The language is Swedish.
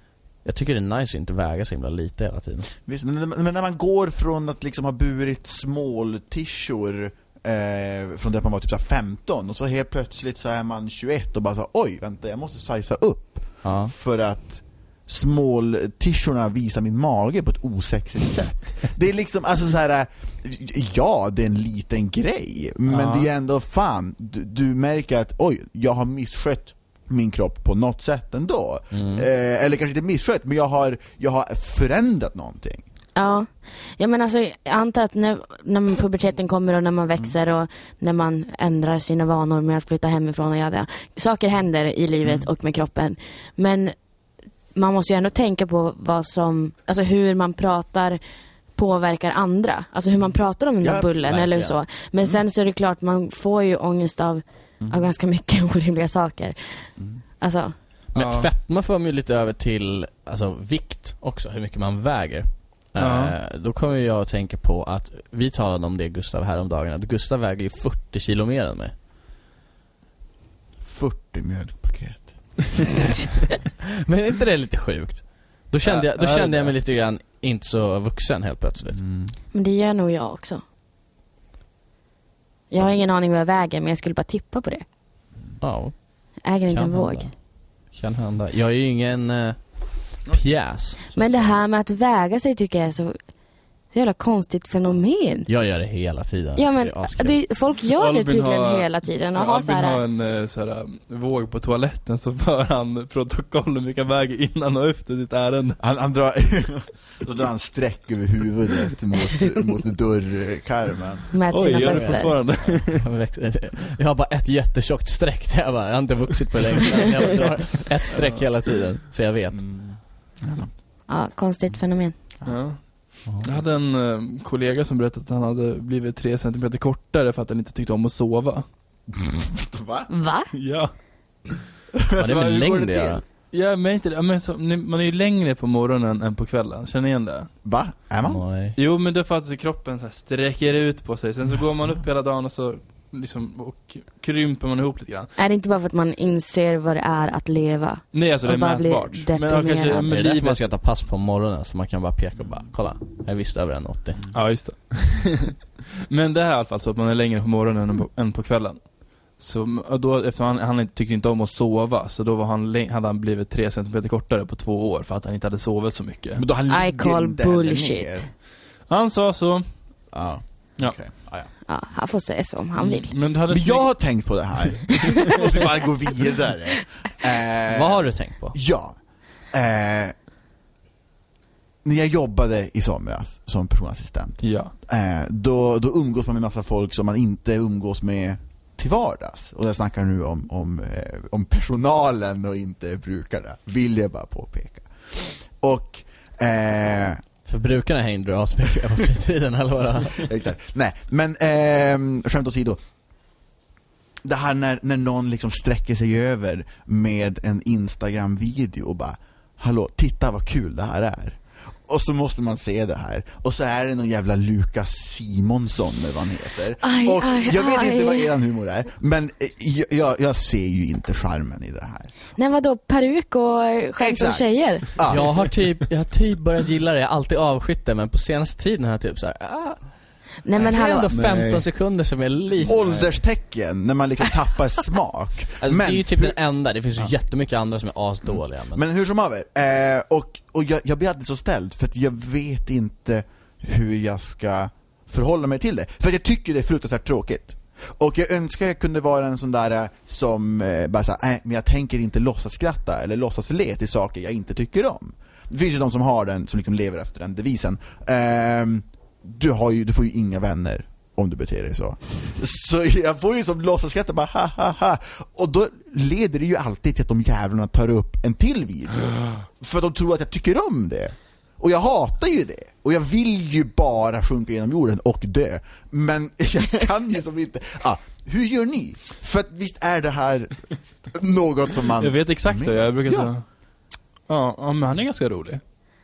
jag tycker det är nice att inte väga så himla lite hela tiden. Visst, men, men när man går från att liksom ha burit smål-tishor eh, från det att man var typ så här 15 och så helt plötsligt så är man 21 och bara så här, oj vänta jag måste sajsa upp Ja. för att smål-tishorna visar min mage på ett osexigt sätt. Det är liksom, alltså så här. eh, ja det är en liten grej men Ja. det är ändå fan, du, du märker att oj, jag har misskött min kropp på något sätt ändå. Eh, eller kanske inte misskött, men jag har, jag har förändrat någonting. Ja. ja, men alltså jag antar att när, när puberteten kommer och när man växer och när man ändrar sina vanor med att flytta hemifrån och göra det. Saker händer i livet och med kroppen. Men man måste ju ändå tänka på vad som, alltså hur man pratar påverkar andra. Alltså hur man pratar om den där Ja, bullen eller verkligen. så. Men sen så är det klart, man får ju ångest av, av ganska mycket orimliga saker. Alltså, Men Ja. fetma för mig lite över till alltså, vikt också, hur mycket man väger. Ja. Eh, då kommer jag att tänka på att vi talade om det Gustav häromdagen, att Gustav väger ju 40 kilo mer än mig. 40 mjölkpaket. Men är inte det lite sjukt? Då kände, Ja, jag, då är det kände jag det? mig lite grann inte så vuxen helt plötsligt. Men det gör nog jag också. Mm. Jag har ingen aning vad jag väger men jag skulle bara tippa på det. Ja. Äger inte Kan en våg. hända. Kan hända. Jag är ju ingen Mm. eh, pjäs. så Men att det säga. här med att väga sig tycker jag är så, så jävla konstigt fenomen. Jag gör det hela tiden. Ja Jag men tycker är askul. det, folk gör det Albin tydligen har- hela tiden och Om har Albin så här, har en eh, så här, våg på toaletten så för han protokoll om vilka väger innan och efter sitt ärende. Han, han drar, så drar han streck över huvudet mot, mot dörrkarmen. med Oj, sina gör det fötter. fortfarande? Jag växer- Jag har bara ett jättetjockt streck. där Jag, bara, jag har inte vuxit på det längre. Jag bara drar ett streck hela tiden. Så jag vet. Mm. Ja, konstigt fenomen. Ja. Jag hade en eh, kollega som berättade att han hade blivit tre centimeter kortare för att han inte tyckte om att sova. Va? Va? Ja. Vad det med Hur går längd det att till? göra? Ja, men inte det. Men så, ni- man är ju längre på morgonen än på kvällen, känner ni igen det? Va? Är man? Nej. Jo, men det är för att alltså kroppen så här sträcker ut på sig. Sen så går man upp hela dagen och så liksom, och krymper man ihop lite grann. Är det inte bara för att man inser vad det är att leva? Nej, alltså det är Och bara blir mätbart. Men ja, kanske, deprimerad. men Det är därför man livet... ska ta pass på morgonen så man kan bara peka och bara kolla, jag är visst över 1,80. Ja, just det. men det här är i alla fall så att man är längre på morgonen än på, Mm. än på kvällen. Så och då, eftersom han, han tyckte inte om att sova, så då var han, läng- hade han blivit tre centimeter kortare på två år för att han inte hade sovit så mycket. Men då han I ligger call inte heller bullshit. ner. Han sa så. Ja. Ja. Okej. Ja, ja. Ja, han får säga som han Mm. vill. Men, det hade Men jag har tänkt på det här. Jag måste bara gå vidare. Eh, Vad har du tänkt på? Ja. Eh, när jag jobbade i somras som personassistent, Ja. eh, då, då umgås man med massa folk som man inte umgås med till vardags. Och jag snackar nu om, om, eh, om personalen och inte brukarna, vill jag bara påpeka. Och eh, För brukarna hänger du asmycket på fritiden eller vadå? Exakt. Nej, men ehm, skämt åsido. Det här när, när någon liksom sträcker sig över med en Instagram-video och bara Hallå, titta vad kul det här är. Och så måste man se det här. Och så är det någon jävla Lukas Simonsson eller vad han heter. Aj, och aj, jag vet aj. inte vad eran humor är, men eh, jag, jag, jag ser ju inte charmen i det här. Nej vadå, peruk och eh, skämt om Exakt. tjejer? Ja. Jag har typ, jag har typ börjat gilla det, jag har alltid avskytt det men på senaste tiden har jag typ såhär, ah, Nej men det är hallå. ändå Nej. 15 sekunder som är lite Ålderstecken, när man liksom tappar smak. Alltså, men, det är ju typ den enda, det finns ju jättemycket andra som är asdåliga men, Men hur som haver, eh, och, och jag, jag blir alltid så ställd för att jag vet inte hur jag ska förhålla mig till det. För att jag tycker det är fruktansvärt tråkigt. Och jag önskar jag kunde vara en sån där eh, som eh, bara såhär, nej men jag tänker inte låtsas skratta eller låtsas le till saker jag inte tycker om. Det finns ju de som har den, som liksom lever efter den devisen. Ehm, du, har ju, du får ju inga vänner om du beter dig så. Så jag får ju som låtsasskratta bara ha ha ha. Och då leder det ju alltid till att de jävlarna tar upp en till video. För att de tror att jag tycker om det. Och jag hatar ju det. Och jag vill ju bara sjunka genom jorden och dö. Men jag kan ju som inte. Ah, hur gör ni? För att visst är det här något som man... Jag vet exakt det, jag brukar Ja. säga. Ja, ja, men han är ganska rolig.